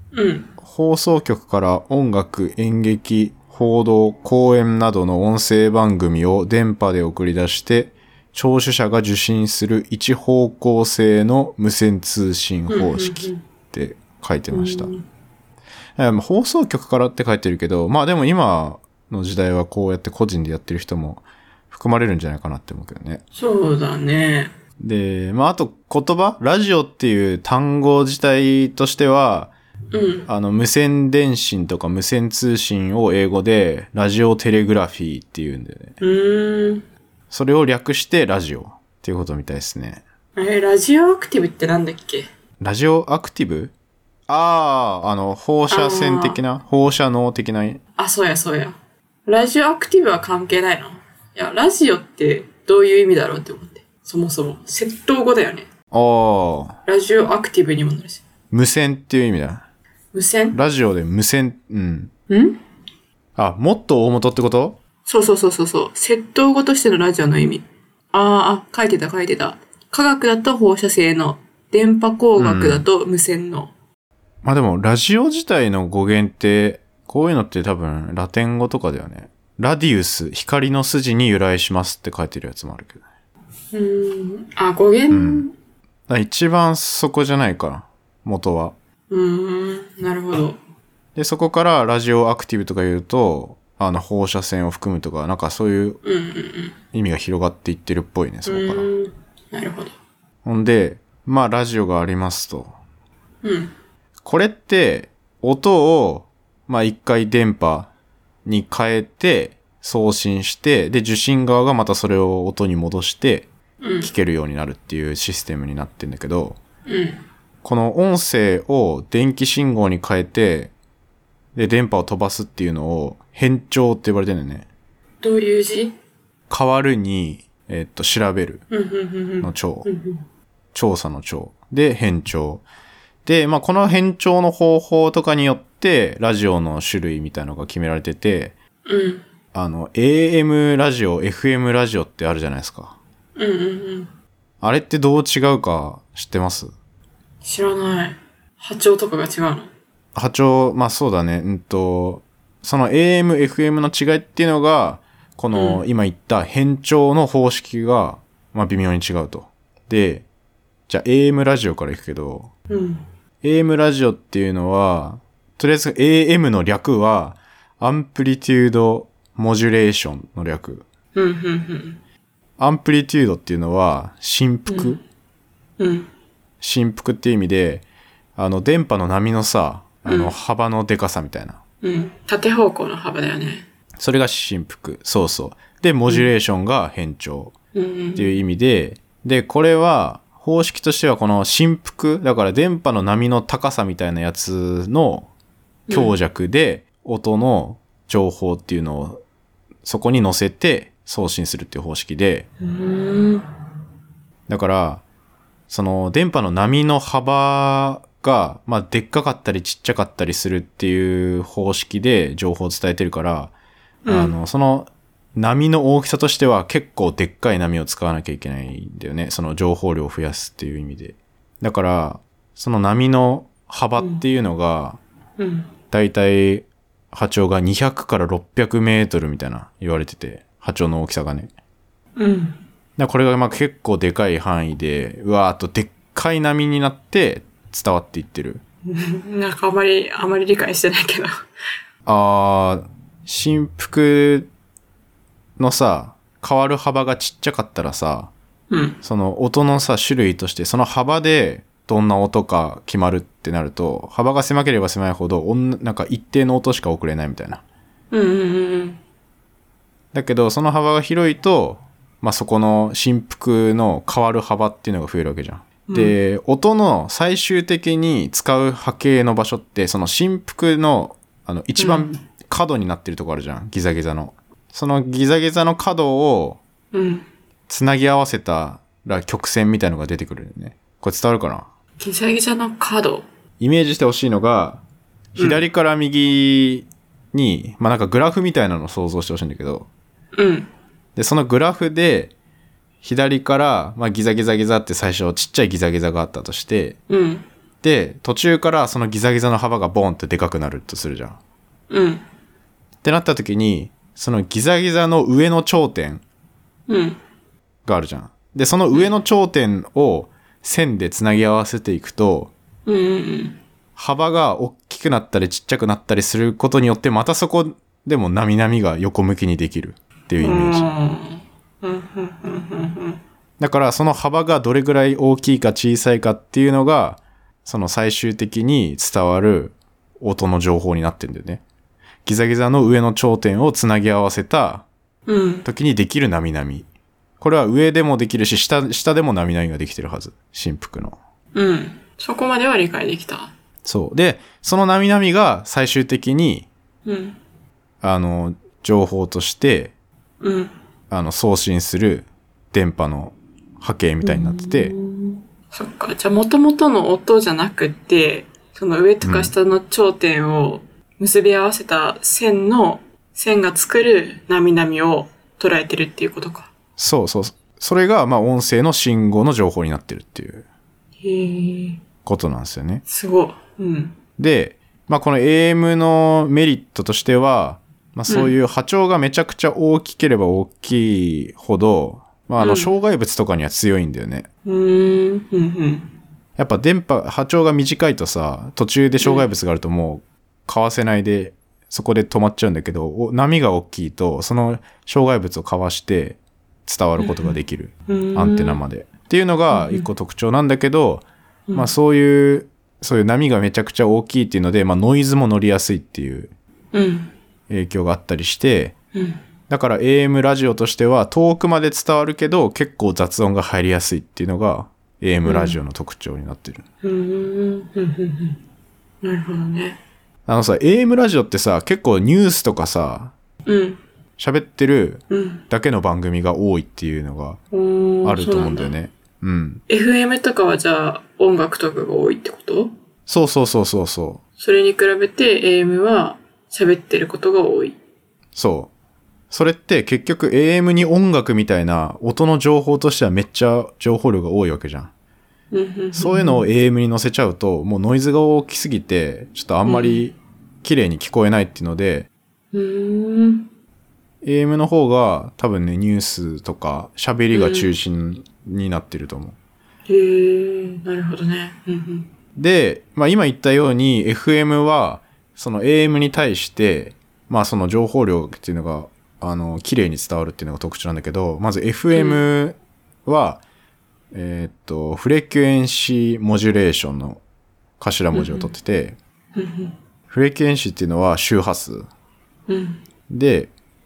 うん。放送局から音楽、演劇、報道、講演などの音声番組を電波で送り出して、聴取者が受信する一方向性の無線通信方式って書いてました。えー放送局からって書いてるけど、まあでも今の時代はこうやって個人でやってる人も含まれるんじゃないかなって思うけどね。そうだね。で、まああと言葉ラジオっていう単語自体としては、うん。あの無線電信とか無線通信を英語でラジオテレグラフィーっていうんだよね。うーん。それを略してラジオっていうことみたいですね。え、ラジオアクティブってなんだっけラジオアクティブああ、あの放射線的な、放射能的なあ、そうや、そうや。ラジオアクティブは関係ないのいや、ラジオってどういう意味だろうって思って。そもそも。窃盗語だよね。ああ、ラジオアクティブにもなるし。無線っていう意味だ。無線ラジオで無線、うん。んあ、もっと大元ってことそうそうそうそうそう。窃盗語としてのラジオの意味。あーあ、書いてた書いてた。科学だと放射性の。電波工学だと無線の。まあでも、ラジオ自体の語源って、こういうのって多分、ラテン語とかだよね。ラディウス、光の筋に由来しますって書いてるやつもあるけどね。だかうーん。あ、語源。うん、ら一番そこじゃないかな。元は。ーん。なるほど。で、そこからラジオアクティブとか言うと、あの、放射線を含むとか、なんかそういううんうんうん。意味が広がっていってるっぽいね、そうこから。ーん。なるほど。ほんで、まあ、ラジオがありますと。うん。これって、音を、まあ、一回電波に変えて、送信して、で、受信側がまたそれを音に戻して、うん聞けるようになるっていうシステムになってんだけど、うん。この音声を電気信号に変えて、で、電波を飛ばすっていうのを、変調って呼ばれてるんだよね。どういう字変わるに、えっと、調べるうんうんうんうんの調う。ん調査の調。で、変調。で、まあ、この変調の方法とかによって、ラジオの種類みたいのが決められてて、うんあの、AM ラジオ、FM ラジオってあるじゃないですか。うんうんうんあれってどう違うか知ってます知らない波長とかが違うの波長、まあそうだね、うんと、その AM、FM の違いっていうのが、この、う今言った変調の方式が、まあ微妙に違うと。で、じゃあ AM ラジオからいくけど、うん。 AM ラジオっていうのは、とりあえず AM の略は、アンプリテュード・モジュレーションの略。うんうんアンプリテュードっていうのは、振幅、うんうん振幅っていう意味で、あの、電波の波のさ、あうの、ん幅のでかさみたいな。うん縦方向の幅だよねそれが振幅。そうそう。で、モジュレーションが変調うんうんっていう意味で、で、これは、方式としてはこの振幅、だから電波の波の高さみたいなやつの強弱で、音の情報っていうのを、そこに乗せて送信するっていう方式で、うんだから、その電波の波の幅が、まあ、でっかかったりちっちゃかったりするっていう方式で情報を伝えてるから、うんあの、その波の大きさとしては結構でっかい波を使わなきゃいけないんだよね。その情報量を増やすっていう意味で。だから、その波の幅っていうのが、うんだいたい波長が200から600メートルみたいな言われてて、波長の大きさがね。うんだからこれがまあ結構でかい範囲で、うわーっとでっかい波になって伝わっていってる。なんかあまりあまり理解してないけどあー、振幅のさ、変わる幅がちっちゃかったらさ、うんその音のさ、種類として、その幅でどんな音か決まるってなると、幅が狭ければ狭いほど、おんなんか一定の音しか送れないみたいな。うんうんうんだけど、その幅が広いと、まあ、そこの振幅の変わる幅っていうのが増えるわけじゃん。で、音の最終的に使う波形の場所って、その振幅の、あの、一う番角になってるとこあるじゃん。ギザギザの。そのギザギザの角をうんつなぎ合わせたら曲線みたいのが出てくるよね。これ伝わるかなギザギザの角イメージしてほしいのが、左から右に、まあ、なんかグラフみたいなのを想像してほしいんだけど、うんで、そのグラフで、左から、まあ、ギザギザギザって最初ちっちゃいギザギザがあったとして、うんで、途中からそのギザギザの幅がボンってでかくなるとするじゃん。っうんてなった時に、そのギザギザの上の頂点うんがあるじゃん。で、その上の頂点を線でつなぎ合わせていくと、うんうん幅が大きくなったりちっちゃくなったりすることによって、またそこでも波々が横向きにできるっていうイうメージ。んだからその幅がどれぐらい大きいか小さいかっていうのが、その最終的に伝わる音の情報になってんだよね。ギザギザの上の頂点をつなぎ合わせたうん時にできる波々。これは上でもできるし、下、下でも波々ができてるはず。振幅の。うんそこまでは理解できたそう。で、その波々が最終的に、うんあの、情報として、うんあの、送信する電波の波形みたいになってて、そっか。じゃあ、もともとの音じゃなくて、その上とか下の頂点を結び合わせた線の、線が作る波々を捉えてるっていうことか。そうそう。それが、まあ、音声の信号の情報になってるっていうへえ、ことなんですよね。すごい。うん。で、まあ、この AM のメリットとしては、まあ、そういう波長がめちゃくちゃ大きければ大きいほど、まあ、あうの、ん障害物とかには強いんだよね。うーん、うん、やっぱ電波、波長が短いとさ、途中で障害物があるともう、かわせないで、そこで止まっちゃうんだけど、お波が大きいと、その障害物をかわして伝わることができる。うん。アンテナまで。っていうのが一個特徴なんだけど、うんまあそういう、そういう波がめちゃくちゃ大きいっていうので、まあノイズも乗りやすいっていうで。うん、影響があったりして、うん。だから AM ラジオとしては遠くまで伝わるけど結構雑音が入りやすいっていうのが AM ラジオの特徴になってる。うーん、うん、うん。なるほどね。あのさ、AM ラジオってさ、結構ニュースとかさ、うん、喋ってるうん。だけの番組が多いっていうのがおーあると思うんだよ。そね。うん。なんだ FM とかはじゃあ音楽とかが多いってことそうそうそうそうそう。それに比べて AM は喋ってることが多い。そう。それって結局 AM に音楽みたいな音の情報としてはめっちゃ情報量が多いわけじゃん。うんうんうんそういうのを AM に乗せちゃうと、もうノイズが大きすぎて、ちょっとあんまり綺麗に聞こえないっていうので、うーん。 AM の方が多分ね、ニュースとか喋りが中心になってると思う。へえ、なるほどね。うんうん。で、まあ今言ったように FM は、その AM に対して、まあその情報量っていうのが、あの、綺麗に伝わるっていうのが特徴なんだけど、まず FM は、えーっと、フレキュエンシーモジュレーションの頭文字を取ってて、うんうんフレキュエンシーっていうのは周波数。うん。で、